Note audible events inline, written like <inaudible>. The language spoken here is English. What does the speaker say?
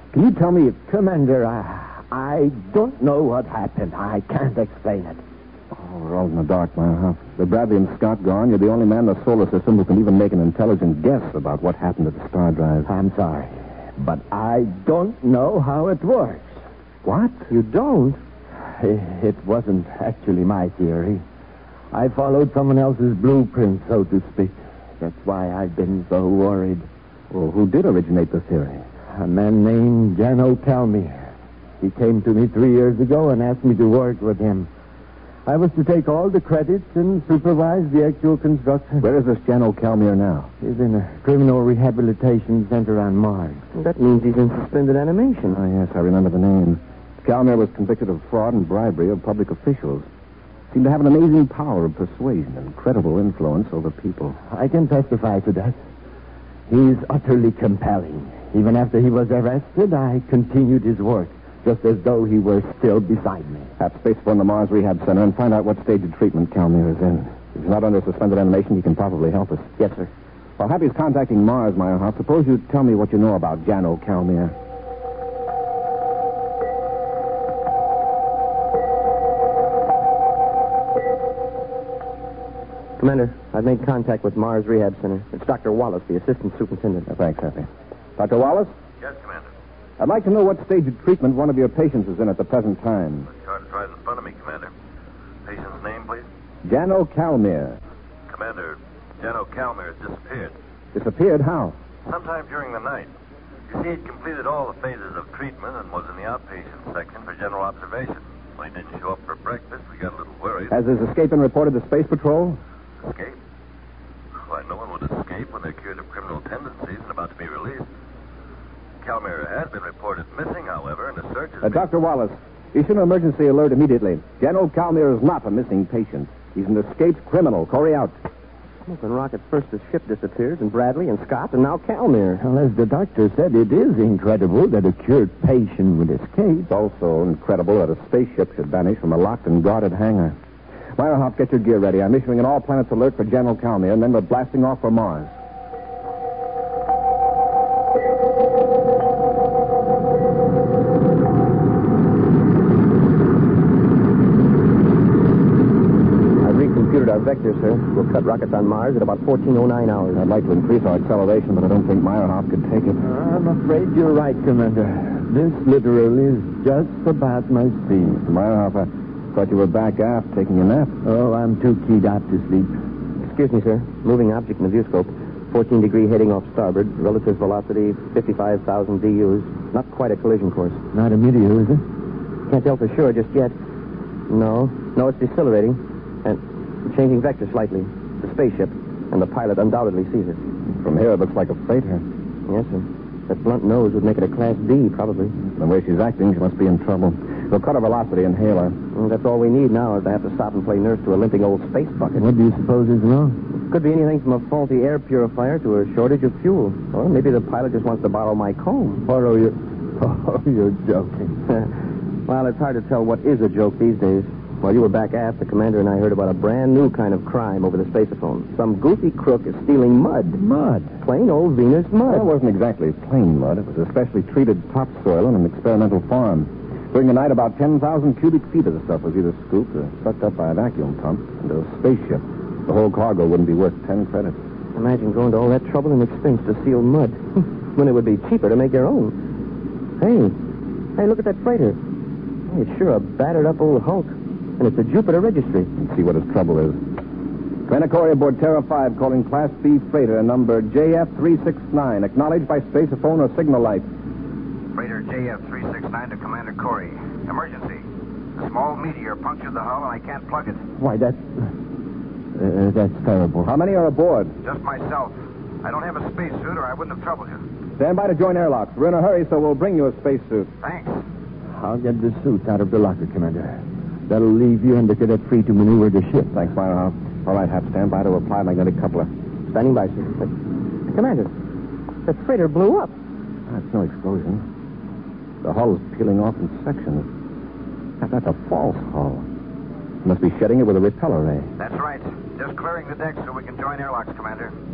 can you tell me if... Commander, I, I don't know what happened. I can't explain it. Oh, we're all in the dark, Meyerhoff. With Bradley and Scott gone, you're the only man in the solar system who can even make an intelligent guess about what happened to the star drive. I'm sorry, but I don't know how it works. What? You don't? It wasn't actually my theory. I followed someone else's blueprint, so to speak. That's why I've been so worried. Well, who did originate the theory? A man named Jan O'Calmy. He came to me three years ago and asked me to work with him. I was to take all the credits and supervise the actual construction. Where is this Jan O'Calmier now? He's in a criminal rehabilitation center on Mars. That means he's in suspended animation. Ah, Oh, yes, I remember the name. Calmier was convicted of fraud and bribery of public officials. seem to have an amazing power of persuasion, incredible influence over people. I can testify to that. He's utterly compelling. Even after he was arrested, I continued his work, just as though he were still beside me. Have Space One the Mars Rehab Center and find out what stage of treatment Calmir is in. If he's not under suspended animation, he can probably help us. Yes, sir. While Happy's contacting Mars Meyerhoff, suppose you tell me what you know about Jano Calmir. Commander, I've made contact with Mars Rehab Center. It's Dr. Wallace, the assistant superintendent. Uh, Thanks, Happy. Dr. Wallace? Yes, Commander. I'd like to know what stage of treatment one of your patients is in at the present time. The chart is right in front of me, Commander. Patient's name, please. Jano Calmir. Commander, Jano Calmer has disappeared. Disappeared how? Sometime during the night. You see, he'd completed all the phases of treatment and was in the outpatient section for general observation. When he didn't show up for breakfast, we got a little worried. Has his escape been reported to Space Patrol? Escape? Why, no one would escape when they're cured of criminal tendencies and about to be released. Calmer has been reported missing, however, and a search is Uh, Dr. Wallace, issue an emergency alert immediately. Jano Calmir is not a missing patient. He's an escaped criminal. Corey out. Smoking rocket first the ship disappears, and Bradley and Scott, and now Calmir. Well, as the doctor said, it is incredible that a cured patient would escape. It's also incredible that a spaceship should vanish from a locked and guarded hangar. Meyerhoff, get your gear ready. I'm issuing an all planets alert for General Calmir, and then we're blasting off for Mars. I've recomputed our vector, sir. We'll cut rockets on Mars at about 1409 hours. I'd like to increase our acceleration, but I don't think Meyerhoff could take it. Uh, I'm afraid you're right, Commander. This literally is just about my speed. Mr. Meyerhoff, I thought you were back aft taking a nap. Oh, I'm too keyed up to sleep. Excuse me, sir. Moving object in the viewscope. 14 degree heading off starboard. Relative velocity 55,000 DUs. Not quite a collision course. Not a meteor, is it? Can't tell for sure just yet. No. No, it's decelerating. And changing vector slightly. The spaceship. And the pilot undoubtedly sees it. From here, it looks like a freighter. Yes, sir. That blunt nose would make it a Class D, probably. The way she's acting, she must be in trouble. We'll cut her velocity and hail her. And that's all we need now is to have to stop and play nurse to a limping old space bucket. What do you suppose is wrong? Could be anything from a faulty air purifier to a shortage of fuel. Or maybe the pilot just wants to borrow my comb. Borrow your. <laughs> Oh, you're joking. <laughs> well, it's hard to tell what is a joke these days. While you were back aft, the commander and I heard about a brand new kind of crime over the spaceophone. Some goofy crook is stealing mud. Mud. Plain old Venus Well, it mud. wasn't exactly plain mud. It was especially treated topsoil on an experimental farm. During the night, about 10,000 cubic feet of the stuff was either scooped or sucked up by a vacuum pump into a spaceship. The whole cargo wouldn't be worth 10 credits. Imagine going to all that trouble and expense to seal mud. <laughs> when it would be cheaper to make your own. Hey, hey, look at that freighter. Hey, it's sure a battered up old hulk. And it's a Jupiter registry. And see what his trouble is. Commander Corey aboard Terra 5 calling Class B freighter number JF369, acknowledged by spaceophone or signal light. Freighter JF369 to Commander Corey. Emergency. A small meteor punctured the hull, and I can't plug it. Why, that's. Uh, that's terrible. How many are aboard? Just myself. I don't have a spacesuit, or I wouldn't have troubled you. Stand by to join airlocks. We're in a hurry, so we'll bring you a spacesuit. Thanks. I'll get the suit out of the locker, Commander. That'll leave you and the cadet free to maneuver the ship. Thanks, Meyerhoff. All right, Hap, stand by to apply magnetic coupler. Standing by, sir. But, Commander, the freighter blew up. That's no explosion. The hull's peeling off in sections. That- That's a false hull. Must be shedding it with a repeller ray. That's right. Just clearing the deck so we can join airlocks, Commander.